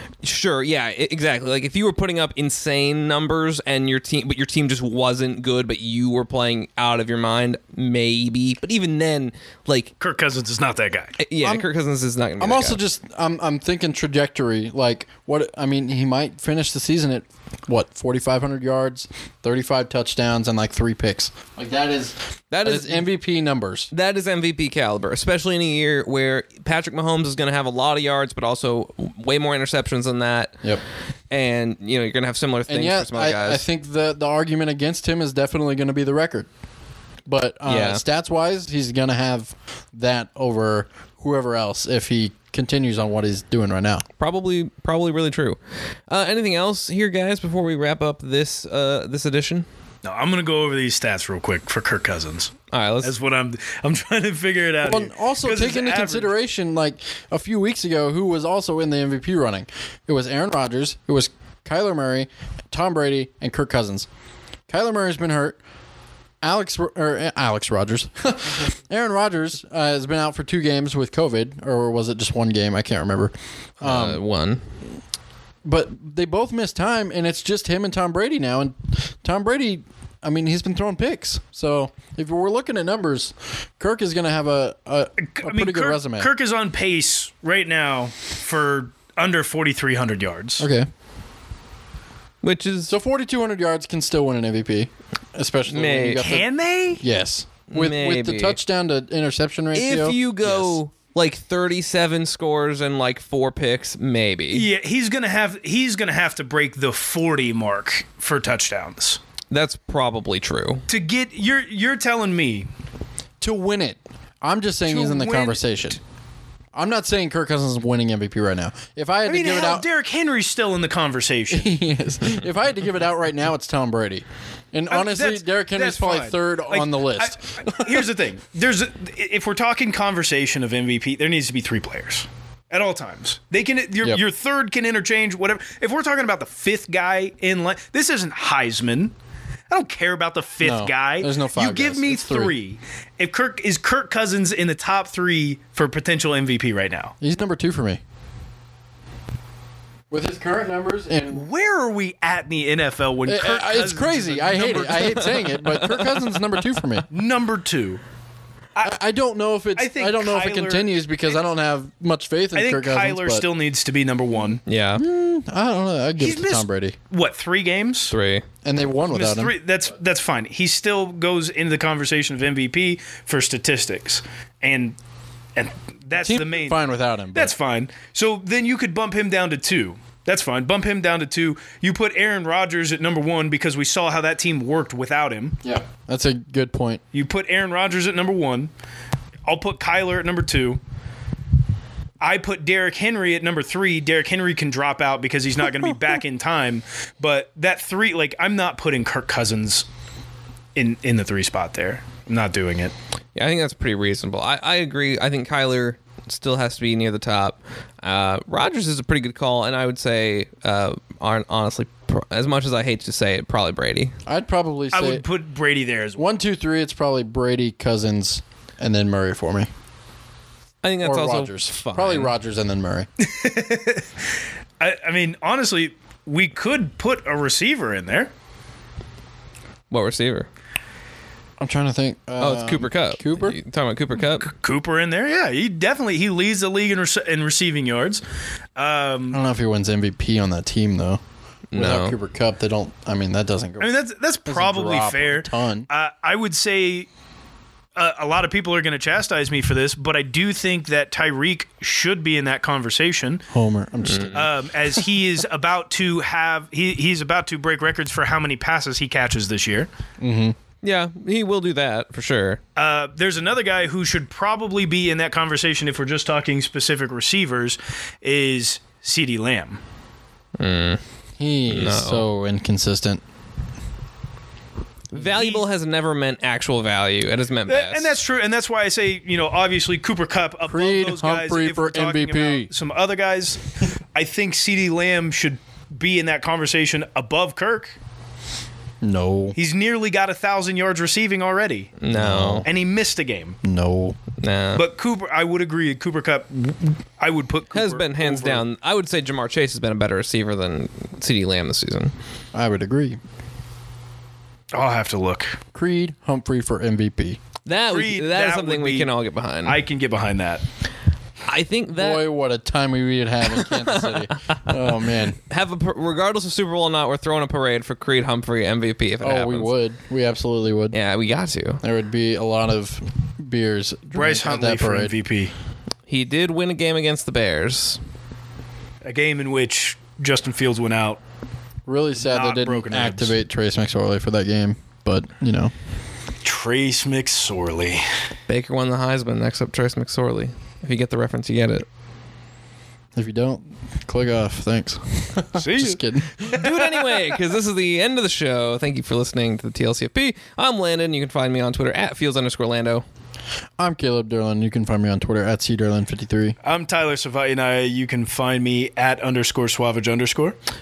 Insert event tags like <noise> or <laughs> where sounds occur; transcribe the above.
sure, yeah, e- exactly. Like if you were putting up insane numbers and your team, but your team just wasn't good, but you were playing out of your mind, maybe. But even then, like, e, Kirk Cousins is not that guy. yeah, Kirk Cousins is not going to. I'm also just I'm I'm thinking trajectory. Like what I mean, he might finish the season at what 4,500 yards, 35 touchdowns, and like three picks. Like that is That that is- is MVP numbers. That is MVP caliber, especially in a year where Patrick Mahomes is going to have a lot of yards, but also way more interceptions than that. Yep. And you know you're going to have similar things And yeah, for some other I, guys. I think the the argument against him is definitely going to be the record. But uh, Yeah. stats wise, he's going to have that over whoever else if he continues on what he's doing right now. probably probably really true. Uh, anything else here, guys? Before we wrap up this uh, this edition. No, I'm gonna go over these stats real quick for Kirk Cousins. All right, let's. That's what I'm. I'm <laughs> trying to figure it out. Well, here. and also 'Cause take his into average- consideration, like a few weeks ago, who was also in the MVP running? It was Aaron Rodgers, it was Kyler Murray, Tom Brady, and Kirk Cousins. Kyler Murray's been hurt. Alex or uh, Alex Rodgers, <laughs> Aaron Rodgers uh, has been out for two games with COVID, or was it just one game? I can't remember. uh, one. But they both missed time, and it's just him and Tom Brady now. And Tom Brady, I mean, he's been throwing picks. So if we're looking at numbers, Kirk is going to have a, a, a I pretty mean, good Kirk, resume. Kirk is on pace right now for under 4,300 yards. okay. Which is So 4,200 yards can still win an MVP, especially when May- you got the, Can they? yes with with Maybe. the touchdown to interception ratio. if you go like 37 scores and like four picks, maybe. Yeah, he's gonna have. He's gonna have to break the 40 mark for touchdowns That's probably true. to get. You're you're telling me to win it, I'm just saying To he's in the win conversation. I'm not saying Kirk Cousins is winning MVP right now. If I had I mean, to give it hell, out, oh, Derrick Henry's still in the conversation. <laughs> Yes. if I had to give it out right now, it's Tom Brady. And honestly, that's- Derrick Henry's that's probably fine. third Like, on the list. I- I- here's the thing: there's a, if we're talking conversation of MVP, there needs to be three players at all times. They can your, Yep. your third can interchange whatever. If we're talking about the fifth guy in line, this isn't Heisman. I don't care about the fifth No, guy. there's no five You give guys. me It's three. three. If Kirk is Kirk Cousins in the top three for potential MVP right now, he's number two for me. With his current numbers and where are we at in the NFL when Kirk Uh, I- I- Cousins it's is crazy. the I hate number- it. I hate saying it, but Kirk Cousins is number two <laughs> for me. number two. I don't know if it's. I I, think don't know if Kyler- it continues because I don't have much faith in I think Kirk Cousins. Kyler but still needs to be number one. Yeah. I don't know. I give it to Tom Brady, What three games? Three. and they won It's without him. three- that's that's fine. He still goes into the conversation of MVP for statistics, and and that's Team the main. fine without him. but- That's fine. So then you could bump him down to two. That's fine. Bump him down to two. You put Aaron Rodgers at number one because we saw how that team worked without him. yeah. That's a good point. You put Aaron Rodgers at number one. I'll put Kyler at number two. I put Derrick Henry at number three. Derrick Henry can drop out because he's not going to be back in time. But that three, like, I'm not putting Kirk Cousins in in the three spot there. not doing it. Yeah, I think that's pretty reasonable. I, I agree. I think Kyler still has to be near the top. Uh, Rogers is a pretty good call, and I would say, uh, hon- honestly, pr- as much as I hate to say it, probably Brady. I'd probably say I would put Brady there as well. one, two, three. It's probably Brady, Cousins, and then Murray for me, I think that's or also Rogers. fine. Probably Rogers and then <laughs> Murray. I, I mean, honestly, we could put a receiver in there. What receiver? I'm trying to think. Uh, Oh, it's Cooper Cup. Cooper? Mm. You talking about Cooper Cup? Cooper in there, yeah. He definitely he leads the league in, rece- in receiving yards. I Um, don't know if he wins MVP on that team though. Without Cooper Cup, they don't. I mean, that doesn't go. I mean, that's that's probably drop a fair. ton. Uh, I would say uh, a lot of people are going to chastise me for this, but I do think that Tyreek should be in that conversation. Homer. I'm just. um, as he is about to have he, he's about to break records for how many passes he catches this year. Yeah, he will do that for sure. Uh, there's another guy who should probably be in that conversation if we're just talking specific receivers is CeeDee Lamb. He's so inconsistent. Valuable has never meant actual value. It has meant best. And that's true, and that's why I say you know obviously Cooper Cup above Creed those guys. Humphrey if we're for talking MVP. about Some other guys, I think CeeDee Lamb should be in that conversation above Kirk. No. He's nearly got a thousand yards receiving already, no, and he missed a game. No. no. But Cooper, I would agree. Cooper Cup, I would put Cooper has been hands over- down. I would say Jamar Chase has been a better receiver than C.D. Lamb this season. I would agree. I'll have to look. Creed Humphrey for MVP. That would- Agreed, that is that something would we be- can all get behind. I I, can get behind that. I think that Boy, what a time we would have in <laughs> Kansas City. Oh man. have a par- regardless of Super Bowl or not, we're throwing a parade for Creed Humphrey MVP if it Oh, happens. we would. We absolutely would. Yeah, we got to. There would be a lot of beers. Bryce at Huntley that for parade. MVP. He did win a game against the Bears. A game in which Justin Fields went out. Really sad Not they broken didn't ribs. activate Trace McSorley for that game, but you know. Trace McSorley. Baker won the Heisman. Next up, Trace McSorley. If you get the reference, you get it. If you don't, click off. Thanks. <laughs> See, Just <laughs> kidding. do it anyway because this is the end of the show. Thank you for listening to the TLCFP. I'm Landon. You can find me on Twitter at fields underscore Lando. I'm Caleb Derlin. You can find me on Twitter at cderlin53. I'm Tyler Savatinaya. You can find me at underscore suavage underscore.